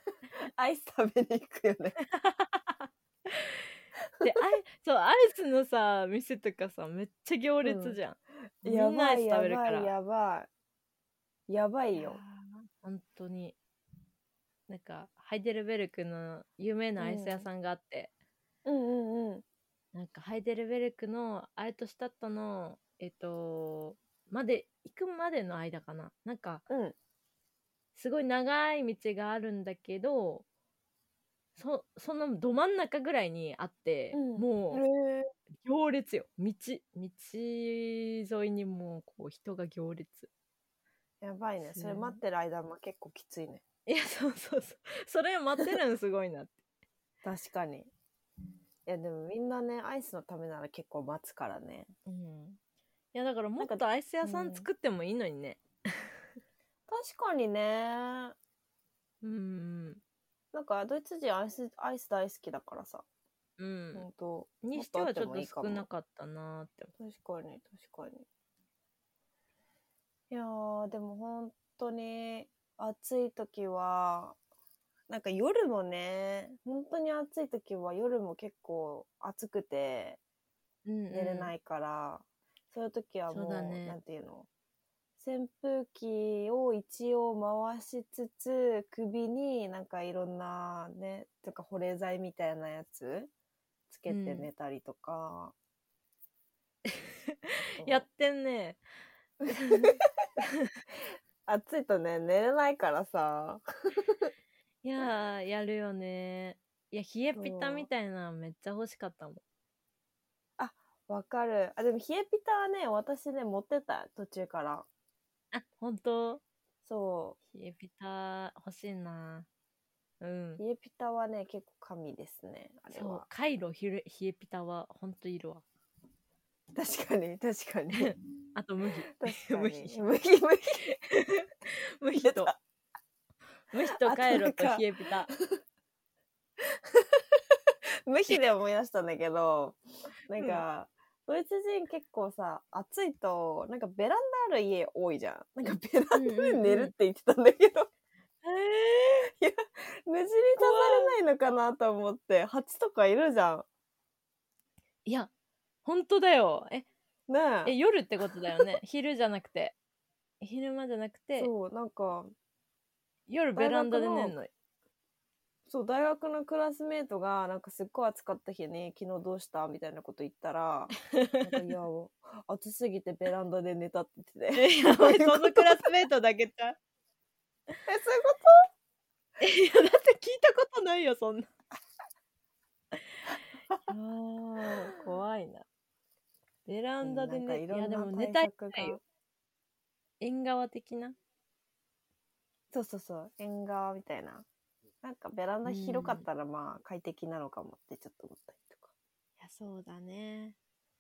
アイス食べに行くよね。でアイそうアイスのさ店とかさめっちゃ行列じゃん、みやんなアばイい、スや食べるばかい、らやばい。やばいいやーよ。本当になんかハイデルベルクの有名なアイス屋さんがあって、うんうんうん。なんかハイデルベルクのアルトシュタットのえっとまで行くまでの間かななんかうん。すごい長い道があるんだけどそそのど真ん中ぐらいにあって、うんもうへー行列よ道道沿いにもうこう人が行列やばいね。それ待ってる間も結構きついね。いやそうそうそうそれ待ってるのすごいなって確かに。いや、でもみんなね、アイスのためなら結構待つからね。うんいやだからもっとアイス屋さん作ってもいいのにね確かにね。うんなんかドイツ人アイス、アイス大好きだからさ。うほん、んと。にしてはちょもとあっもといいか少もなかったなーって確かに、確かに。いやー、でも本当に暑い時は、なんか夜もね、本当に暑い時は夜も結構暑くて思う、寝れないいから、そういう時はもそうう、だねなんていうの扇風機を一応回しつつ、首になんかいろんなね、とか保冷剤みたいなやつつけてうん寝たりと か。そうやってんね暑いとね、寝れないからさ。いやーやるよねいや冷えピタみたいなのめっちゃ欲しかったもんわかる。あ、でも冷えピタはね、私ね、持ってた、途中から。あ本当そ冷えピタ欲しいなうんう。冷えピタはね、結構神ですね、あれそうは。カイロひれ冷えピタはほんといるわ確かに、確かに。 確あと 麦かに。無無比比、無比。麦出とた麦とカイロとあとなんか冷えピタ無比で思い出したんだけ ど、なんか、ドイツ人結構さ、暑いと、なんかベランダある家多いじゃん。なんかベランダで寝るって言ってたんだけど、 無事に出されないのかなと思って、蜂とかいるじゃいやほんとだよえん。ねえ。え夜ってことだよね 昼じゃなくて昼間じゃなくてそう、なんか、夜ベランダで寝んのそう、大学のクラスメートが、なんかすっごい暑かった日に、昨日どうしたみたいなこと言ったら、なん か、いや、暑すぎてベランダで寝たって言ってて。えやばいそのクラスメートだけちゃうえ、そういうこえ いやだって聞いたことないよそんなあー怖いなベラとンダでなんか寝いいやでろもん寝なた対い策が。よ縁側的なそうそうそう、縁側みたいな。なんかベランダ広かったら、まあ、快適なのかもってちょっと思ったりとか。いや、そうだね。